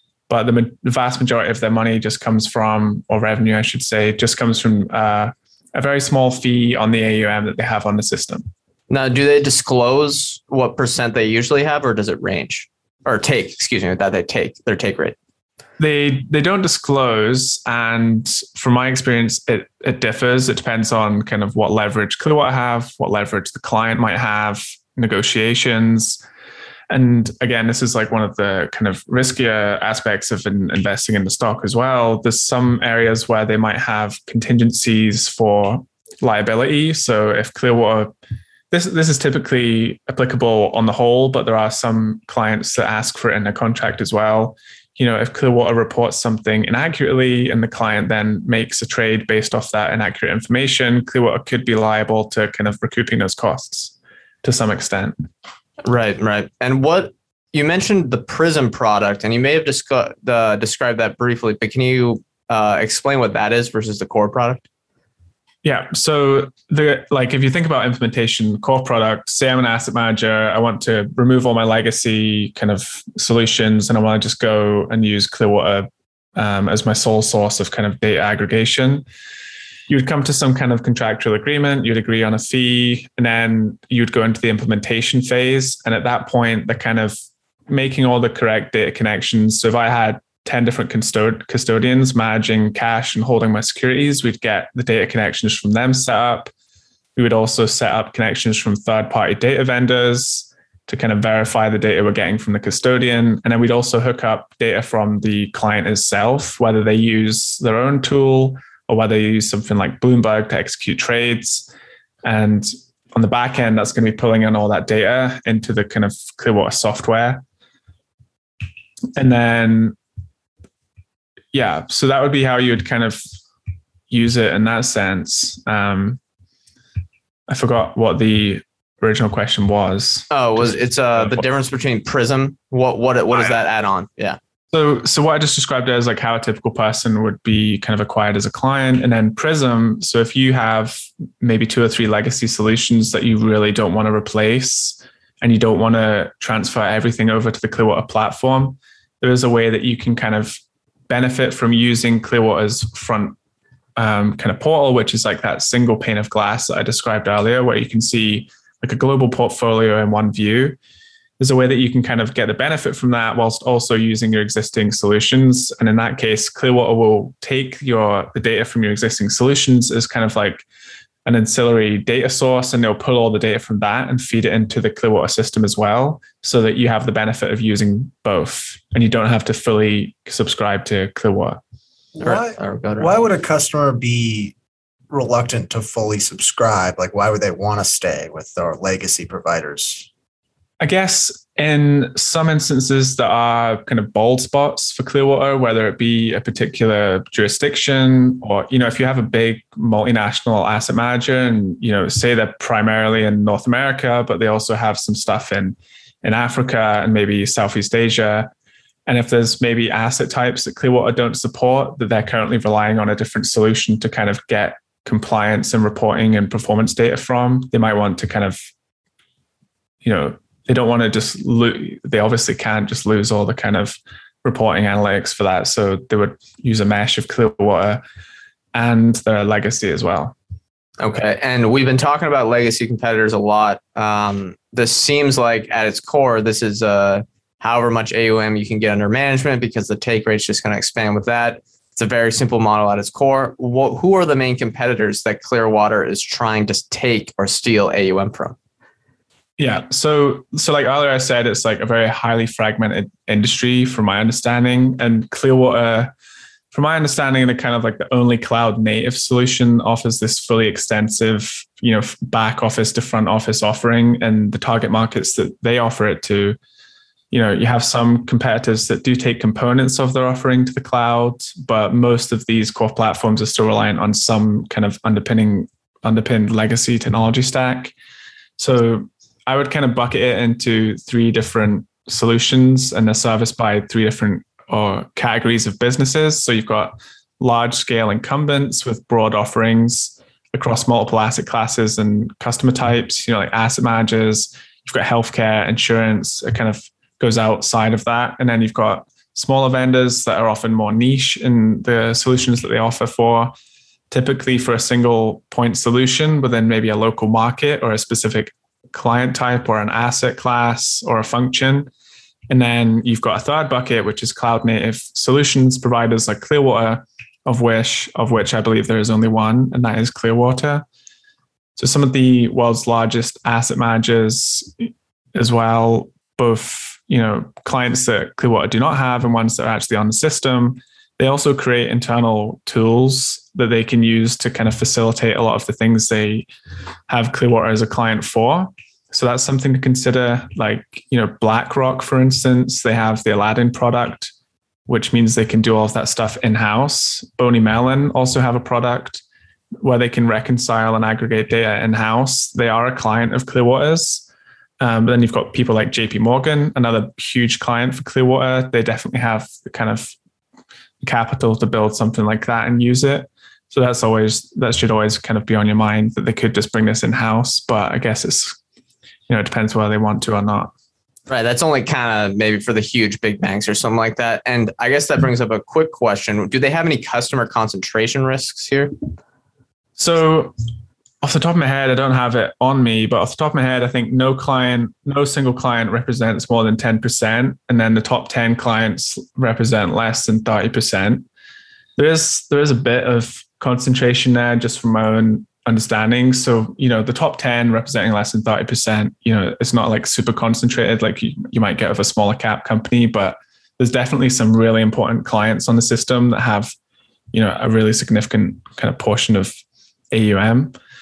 but the, the, vast majority of their money just comes from or revenue i should say just comes from uh, a very small fee on the AUM that they have on the system. Now, do they disclose what percent they usually have, or does it range or take? Excuse me, that they take their take rate. They they don't disclose, and from my experience, it it differs. It depends on kind of what leverage Clearwater have, what leverage the client might have, negotiations. And again, this is like one of the kind of riskier aspects of in investing in the stock as well. There's some areas where they might have contingencies for liability. So if Clearwater, this this is typically applicable on the whole, but there are some clients that ask for it in a contract as well. You know, if Clearwater reports something inaccurately and the client then makes a trade based off that inaccurate information, Clearwater could be liable to kind of recouping those costs to some extent. Right, right. And what you mentioned the Prism product, and you may have discussed uh, described that briefly, but can you uh, explain what that is versus the core product? Yeah. So the like if you think about implementation core product, say I'm an asset manager, I want to remove all my legacy kind of solutions and I want to just go and use Clearwater um, as my sole source of kind of data aggregation you'd come to some kind of contractual agreement, you'd agree on a fee, and then you'd go into the implementation phase. And at that point, the kind of making all the correct data connections. So if I had 10 different custod- custodians managing cash and holding my securities, we'd get the data connections from them set up. We would also set up connections from third party data vendors to kind of verify the data we're getting from the custodian. And then we'd also hook up data from the client itself, whether they use their own tool or whether they use something like Bloomberg to execute trades. And on the back end, that's going to be pulling in all that data into the kind of Clearwater software. And then, yeah, so that would be how you would kind of use it in that sense. Um, I forgot what the original question was. Oh, was it's uh the difference between Prism? What what what does that add on? Yeah. So, so what I just described as like how a typical person would be kind of acquired as a client, and then Prism. So, if you have maybe two or three legacy solutions that you really don't want to replace, and you don't want to transfer everything over to the Clearwater platform, there is a way that you can kind of benefit from using Clearwater's front um, kind of portal, which is like that single pane of glass that I described earlier, where you can see like a global portfolio in one view there's a way that you can kind of get the benefit from that whilst also using your existing solutions. And in that case, Clearwater will take your the data from your existing solutions as kind of like an ancillary data source and they'll pull all the data from that and feed it into the Clearwater system as well so that you have the benefit of using both and you don't have to fully subscribe to Clearwater. Why, why would a customer be reluctant to fully subscribe? Like, why would they want to stay with their legacy providers? I guess in some instances there are kind of bald spots for Clearwater, whether it be a particular jurisdiction or, you know, if you have a big multinational asset manager and, you know, say they're primarily in North America, but they also have some stuff in in Africa and maybe Southeast Asia. And if there's maybe asset types that Clearwater don't support, that they're currently relying on a different solution to kind of get compliance and reporting and performance data from, they might want to kind of, you know, they don't want to just lose, they obviously can't just lose all the kind of reporting analytics for that. So they would use a mesh of Clearwater and their legacy as well. Okay. And we've been talking about legacy competitors a lot. Um, this seems like at its core, this is uh, however much AUM you can get under management because the take rate's just going to expand with that. It's a very simple model at its core. What, who are the main competitors that Clearwater is trying to take or steal AUM from? Yeah. So, so like earlier I said, it's like a very highly fragmented industry from my understanding. And Clearwater, from my understanding, the kind of like the only cloud native solution offers this fully extensive, you know, back office to front office offering and the target markets that they offer it to. You know, you have some competitors that do take components of their offering to the cloud, but most of these core platforms are still reliant on some kind of underpinning underpinned legacy technology stack. So I would kind of bucket it into three different solutions and they're serviced by three different or uh, categories of businesses. So you've got large scale incumbents with broad offerings across multiple asset classes and customer types, you know, like asset managers, you've got healthcare, insurance, it kind of goes outside of that. And then you've got smaller vendors that are often more niche in the solutions that they offer for typically for a single point solution within maybe a local market or a specific client type or an asset class or a function. And then you've got a third bucket, which is cloud native solutions providers like Clearwater, of which of which I believe there is only one, and that is Clearwater. So some of the world's largest asset managers as well, both you know clients that Clearwater do not have and ones that are actually on the system. They also create internal tools that they can use to kind of facilitate a lot of the things they have Clearwater as a client for. So that's something to consider. Like, you know, BlackRock, for instance, they have the Aladdin product, which means they can do all of that stuff in house. BNY Mellon also have a product where they can reconcile and aggregate data in house. They are a client of Clearwater's. Um, then you've got people like JP Morgan, another huge client for Clearwater. They definitely have the kind of capital to build something like that and use it. So that's always that should always kind of be on your mind that they could just bring this in house. But I guess it's you know it depends whether they want to or not. Right. That's only kind of maybe for the huge big banks or something like that. And I guess that brings up a quick question. Do they have any customer concentration risks here? So off the top of my head, I don't have it on me, but off the top of my head, I think no client, no single client represents more than 10%. And then the top 10 clients represent less than 30%. There is there is a bit of concentration there just from my own understanding. So, you know, the top 10 representing less than 30%, you know, it's not like super concentrated like you, you might get with a smaller cap company, but there's definitely some really important clients on the system that have, you know, a really significant kind of portion of AUM.